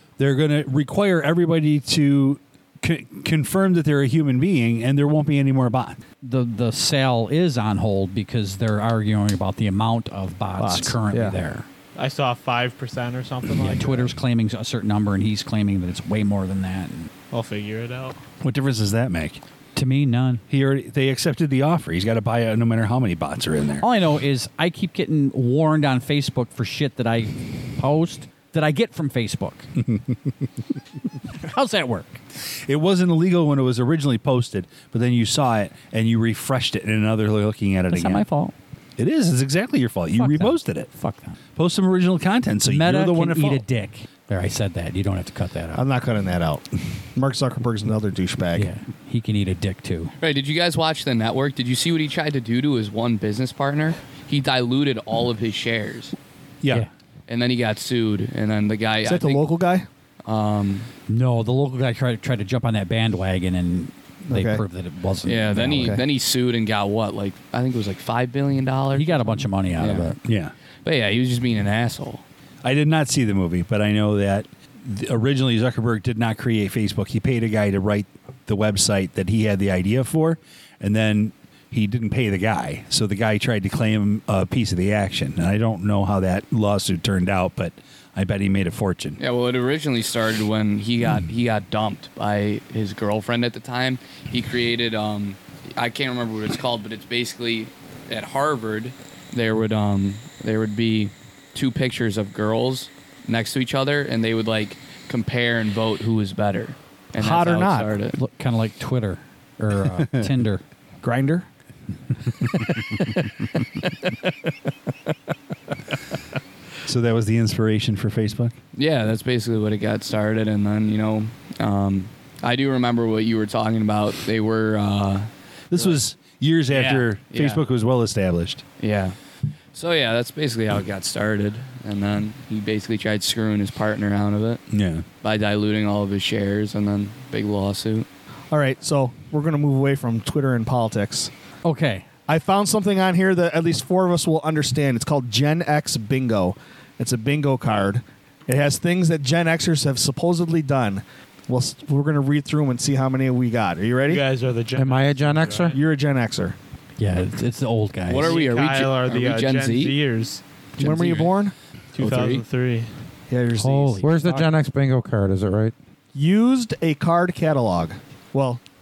they're going to require everybody to c- confirm that they're a human being, and there won't be any more bot. the the sale is on hold because they're arguing about the amount of bots, Bots, currently yeah. there. I saw five percent or something Yeah, like. that. Twitter's claiming a certain number, and he's claiming that it's way more than that. And I'll figure it out. What difference does that make? to me, none. He already they accepted the offer. He's got to buy it no matter how many bots are in there. All I know is I keep getting warned on Facebook for shit that I post that I get from Facebook. How's that work? It wasn't illegal when it was originally posted, but then you saw it and you refreshed it, and now they're looking at it That's again. not my fault. It is. It's exactly your fault. You Fuck them. reposted it. Fuck them. Post some original content, so Meta you're the one can at eat fault. a dick. There, I said that. You don't have to cut that out. I'm not cutting that out. Mark Zuckerberg's another douchebag. yeah, he can eat a dick too. Right, did you guys watch the network? Did you see what he tried to do to his one business partner? He diluted all of his shares. Yeah. And then he got sued. And then the guy Is I that the think- local guy? No, the local guy tried, tried to jump on that bandwagon, and they Okay. proved that it wasn't. Yeah, then he Okay. then he sued and got what? Like I think it was like five billion dollars. he got a bunch of money out Yeah. of it. Yeah. But yeah, he was just being an asshole. I did not see the movie, but I know that th- originally Zuckerberg did not create Facebook. He paid a guy to write the website that he had the idea for, and then he didn't pay the guy. So the guy tried to claim a piece of the action. And I don't know how that lawsuit turned out, but I bet he made a fortune. Yeah, well, it originally started when he got he got dumped by his girlfriend at the time. He created um, I can't remember what it's called, but it's basically at Harvard there would um there would be two pictures of girls next to each other, and they would like compare and vote who was better. And that's Hot or how it not. started. Look, kind of like Twitter or uh, Tinder. Grinder? So that was the inspiration for Facebook. Yeah, that's basically what it got started, and then you know, um, I do remember what you were talking about. They were. Uh, This was years after yeah. Facebook was well established. Yeah. So yeah, that's basically how it got started, and then he basically tried screwing his partner out of it Yeah. by diluting all of his shares, and then big lawsuit. All right, so we're going to move away from Twitter and politics. Okay, I found something on here that at least four of us will understand. It's called Gen X Bingo. It's a bingo card. It has things that Gen Xers have supposedly done. We'll, s- we're going to read through them and see how many we got. Are you ready? You guys are the. Gen- Am I a Gen Xer? You're a Gen Xer. yeah, it's, it's the old guys. What are we? Are we, Kyle are the we uh, Gen, Z? Oh, Zers. Gen when were Z, you right? born? 2003. Yeah, you're Zs. Holy- Where's the Gen X bingo card? Is it right? Used a card catalog. Well,